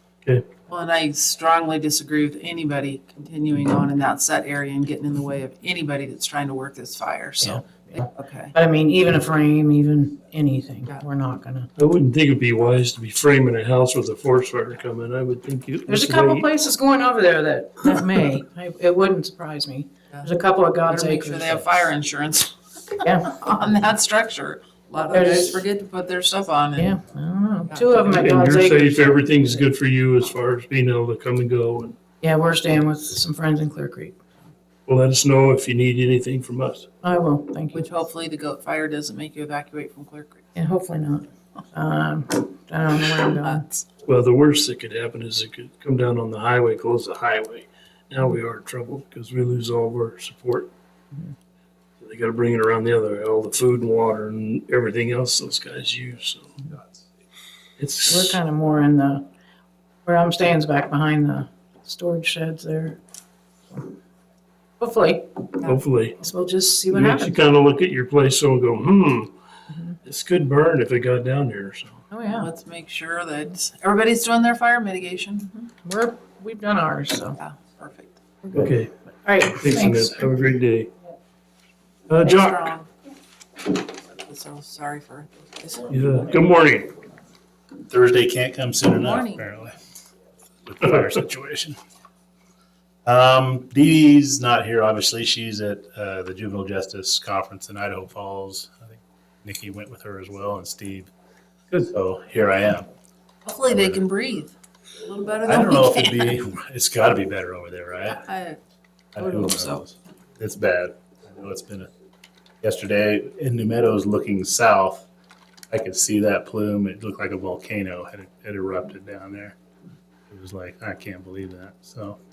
Well, and I strongly disagree with anybody continuing on in that set area and getting in the way of anybody that's trying to work this fire, so, Yeah. okay. But I mean, even a frame, even anything, Yeah. we're not gonna. I wouldn't think it'd be wise to be framing a house with a forest fire coming. I would think you. There's a couple places going over there that, that may, I- it wouldn't surprise me. Yeah. There's a couple of God's Better make acres. sure they have that- fire insurance Yeah, on that structure. A lot of There's- guys forget to put their stuff on and yeah, I don't know. Two of them And at God's you're safe. acres. Everything's good for you as far as being able to come and go. And Yeah, we're staying with some friends in Clear Creek. let us know if you need anything from us. I will, thank you. which hopefully the goat fire doesn't make you evacuate from Clear Creek. Yeah, hopefully not. Um, I don't know where I'm going. That's- Well, the worst that could happen is it could come down on the highway, close the highway. Now we are in trouble because we lose all of our support. Hmm. So They gotta bring it around the other, all the food and water and everything else those guys use, so. We're It's, kind of more in the, where I'm stands back behind the storage sheds there. Hopefully, hopefully. guess we'll just see It what makes you happens. Mm-hmm. kind of look at your place and go, hmm, this could burn if it got down here. So Oh, yeah, Let's make sure that everybody's doing their fire mitigation. we're, we've done ours, so. Yeah, perfect. okay, All right, thanks, thanks. Annette. Have a great day. Uh, Stay Jock, strong. So sorry for this. yeah, good morning. Thursday can't come soon Good enough, morning. apparently, with the fire situation. Um, Dee Dee's not here, obviously. She's at uh, the Juvenile Justice Conference in Idaho Falls. I think Nikki went with her as well, and Steve. Good. So here I am. Hopefully they can breathe a little better I than don't we know if can. it'd be, it's got to be better over there, right? I- I Who would hope so. knows? It's bad. I know it's been a, yesterday in New Meadows looking south, I could see that plume. It looked like a volcano had, had erupted down there. It was like, I can't believe that. So,